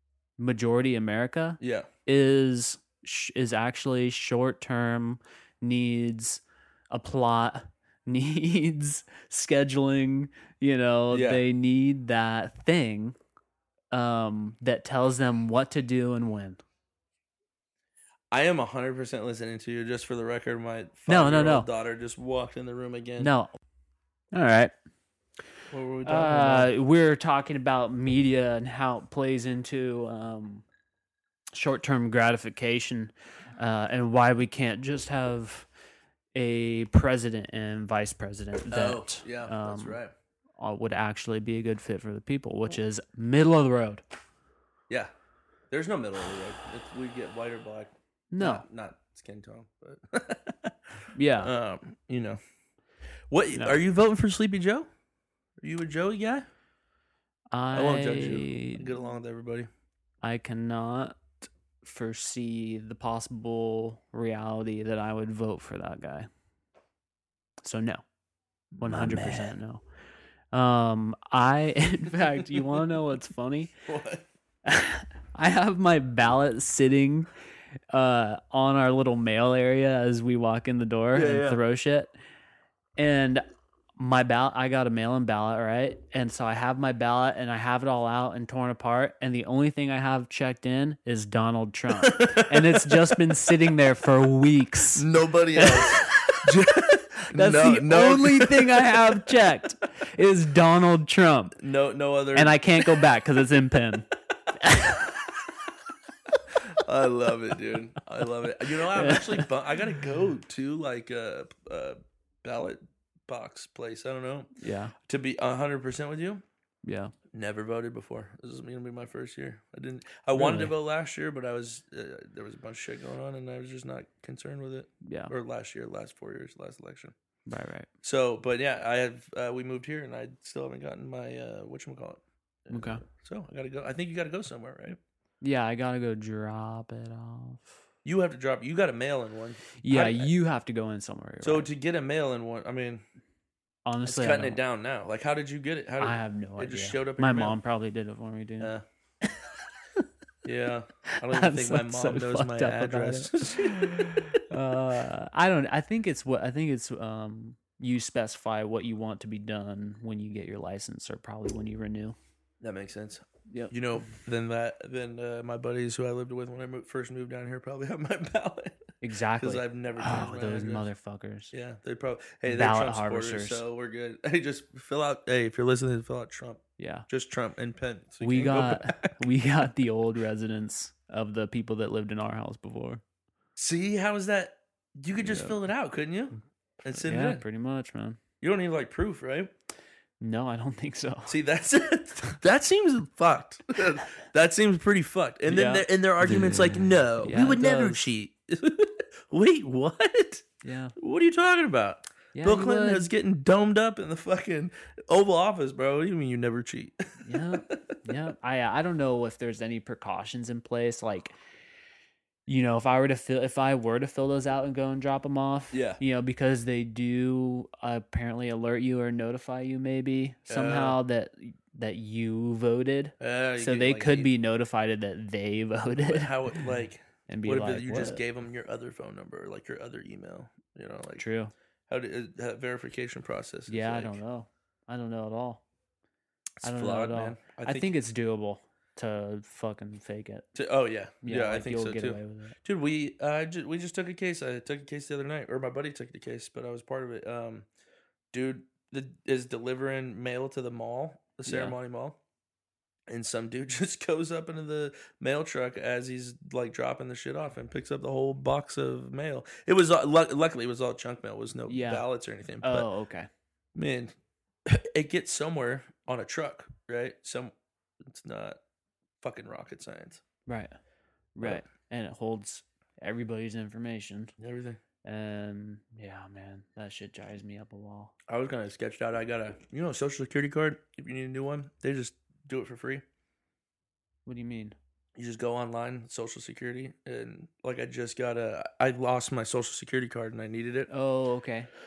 majority America Yeah. is sh- is actually short-term needs a plot needs scheduling you know Yeah. they need that thing um that tells them what to do and when I am 100% listening to you. Just for the record, my No, no, no. five-year-old daughter just walked in the room again. no all right What were we talking about? Uh, we're talking about media and how it plays into um, short-term gratification, uh, and why we can't just have a president and vice president that oh, yeah. that's um, right. Oh. uh, would actually be a good fit for the people, which is middle of the road. Yeah. There's no middle of the road. It's, we get white or black. No. not, not skin tone, but Yeah. um, you know. What No. are you voting for Sleepy Joe? Are you a Joey guy? I, I won't judge you. Get along with everybody. I cannot foresee the possible reality that I would vote for that guy. So no. My 100% no. Um I in fact, you want to know what's funny? What? I have my ballot sitting uh, on our little mail area as we walk in the door Yeah, and yeah. throw shit. And my ballot, I got a mail in ballot, right? And so I have my ballot and I have it all out and torn apart. And the only thing I have checked in is Donald Trump. and it's just been sitting there for weeks. Nobody else. Ju- That's no, the no, only thing I have checked is Donald Trump. no, no other. And I can't go back because it's in pen. I love it, dude. I love it. You know, I'm actually bu- I gotta go to like a, a ballot box place. I don't know. Yeah. To be hundred percent with you, Yeah. never voted before. This is gonna be my first year. I didn't. I wanted to Really? vote last year, but I was uh, there was a bunch of shit going on, and I was just not concerned with it. Yeah. Or last year, last four years, last election. Right, right. So, but yeah, I have. Uh, we moved here, and I still haven't gotten my uh, what you call it. Okay. So I gotta go. I think you gotta go somewhere, right? Yeah, I gotta go drop it off. You have to drop. You got a mail in one. Yeah, I- you have to go in somewhere. So right? to get a mail in one, I mean, it's honestly, I, cutting it don't- down now. Like, how did you get it? How did I have no it idea. just showed up in My your mail? mom probably did it for me, dude. Uh, yeah, I don't even I'm think so- my mom so knows my fucked up about address. Uh, I don't. I think it's what I think it's. Um, you specify what you want to be done when you get your license, or probably when you renew. that makes sense. Yep. You know, then that then uh, my buddies who I lived with when I moved, first moved down here probably have my ballot because Exactly. I've never. changed Oh, my those address. motherfuckers. Yeah, they probably. Hey, they're Ballot Trump supporters, harvesters. so we're good. Hey, just fill out. Hey, if you're listening, fill out Trump. Yeah. Just Trump and pen. so you We can go got back. we got the old residents of the people that lived in our house before. See, how is that? You could just Yeah. fill it out, couldn't you? And send yeah, it in. pretty much, man. You don't need like proof, right? No, I don't think so. See, that's that seems fucked. that seems pretty fucked. And then Yeah. their and their arguments like, no, Yeah, we it would never does. cheat. Wait, what? Yeah. What are you talking about? yeah Bill you Clinton would. is getting domed up in the fucking Oval Office, bro. What do you mean you never cheat? yeah yeah i i don't know if there's any precautions in place like you know if i were to fill if i were to fill those out and go and drop them off Yeah. you know because they do apparently alert you or notify you maybe somehow that that you voted Uh, you so get, they like, could eight- be notified that they But voted how? Like, and be what if like you just "What?" gave them your other phone number, like your other email? You know, like true how did that verification process? is yeah i like- don't know i don't know at all It's I don't know flawed, at all. man. i think, it's doable to fucking fake it to- oh yeah, yeah, I like, think you'll so get too. away with it. Dude, we uh ju- we just took a case. I took a case the other night, or my buddy took the case, but I was part of it. Um, dude the, is delivering mail to the mall, the Yeah. ceremony mall, and some dude just goes up into the mail truck as he's like dropping the shit off and picks up the whole box of mail. It was all, luck luckily it was all chunk mail. It was no Yeah. ballots or anything. But oh okay man, it gets somewhere on a truck, right? Some it's not fucking rocket science. Right. Right. and it holds everybody's information. Everything. And yeah, man, that shit drives me up a wall. I was kind of sketched out. I got a, you know, social security card. If you need a new one, they just do it for free. What do you mean? You just go online, social security, and like I just got a, I lost my social security card and I needed it. Oh, okay.